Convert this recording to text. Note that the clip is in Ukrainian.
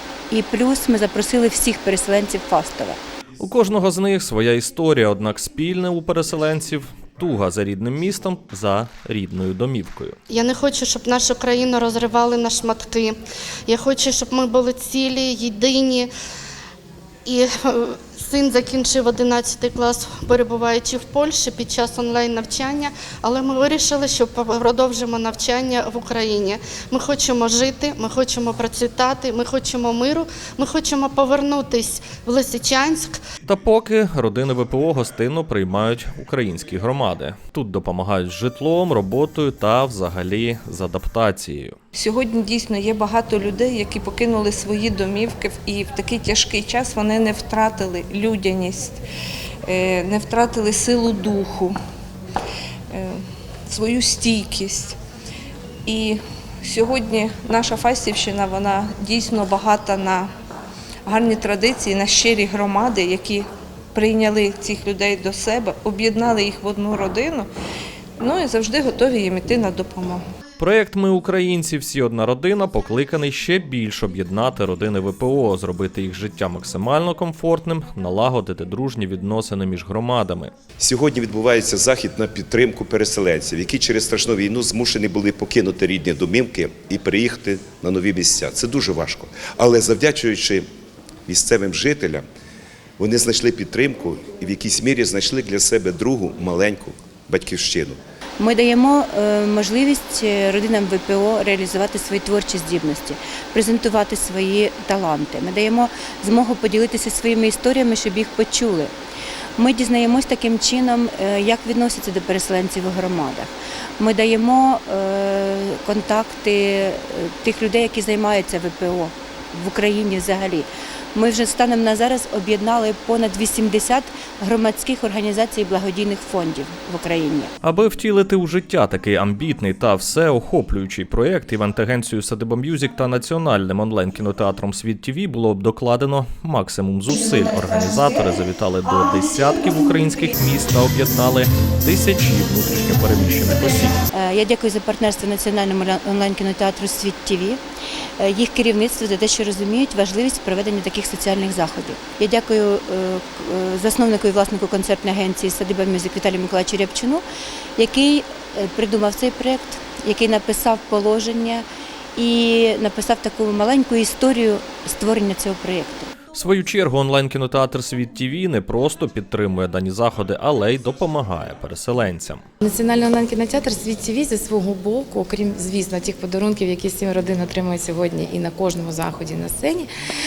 І плюс ми запросили всіх переселенців Фастова. У кожного з них своя історія, однак спільне у переселенців туга за рідним містом, за рідною домівкою. Я не хочу, щоб нашу країну розривали на шматки. Я хочу, щоб ми були цілі, єдині. І е, син закінчив 11 клас, перебуваючи в Польщі під час онлайн навчання, але ми вирішили, що продовжимо навчання в Україні. Ми хочемо жити, ми хочемо процвітати, ми хочемо миру, ми хочемо повернутись в Лисичанськ, Та поки родини ВПО гостинно приймають українські громади. Тут допомагають житлом, роботою та взагалі з адаптацією. Сьогодні дійсно є багато людей, які покинули свої домівки, і в такий тяжкий час вони не втратили людяність, е, не втратили силу духу, е, свою стійкість. І сьогодні наша Фастівщина вона дійсно багата на гарні традиції, на щирі громади, які прийняли цих людей до себе, об'єднали їх в одну родину. Ну і завжди готові їм іти на допомогу. Проєкт Ми українці, всі одна родина покликаний ще більш об'єднати родини ВПО, зробити їх життя максимально комфортним, налагодити дружні відносини між громадами. Сьогодні відбувається захід на підтримку переселенців, які через страшну війну змушені були покинути рідні домівки і переїхати на нові місця. Це дуже важко. Але завдячуючи місцевим жителям, вони знайшли підтримку і в якійсь мірі знайшли для себе другу маленьку батьківщину. Ми даємо е, можливість е, родинам ВПО реалізувати свої творчі здібності, презентувати свої таланти. Ми даємо змогу поділитися своїми історіями, щоб їх почули. Ми дізнаємось таким чином, е, як відносяться до переселенців у громадах. Ми даємо контакти тих людей, які займаються ВПО в Україні взагалі. Ми вже станом на зараз об'єднали понад 80 громадських організацій і благодійних фондів в Україні. Аби втілити у життя такий амбітний та всеохоплюючий проєкт, івент-агенцією Садиба М'юзік та національним онлайн-кінотеатром Світ ТВ було б докладено максимум зусиль. Організатори завітали до десятків українських міст та об'єднали тисячі внутрішньопереміщених осіб. Е, Я дякую за партнерство національному онлайн-кінотеатру Світ ТВ, їх керівництву за те, що розуміють важливість проведення таких соціальних заходів. Я дякую е, е, засновнику і власнику концертної агенції Садиба Мюзик Віталію Миколаївичу Рябчину, який е, придумав цей проєкт, який написав положення і написав таку маленьку історію створення цього проєкту. Свою чергу онлайн-кінотеатр Світ ТВ не просто підтримує дані заходи, але й допомагає переселенцям. Національний онлайн-кінотеатр «Світ ТВ» зі свого боку, окрім, звісно, тих подарунків, які сім родин отримують сьогодні і на кожному заході на сцені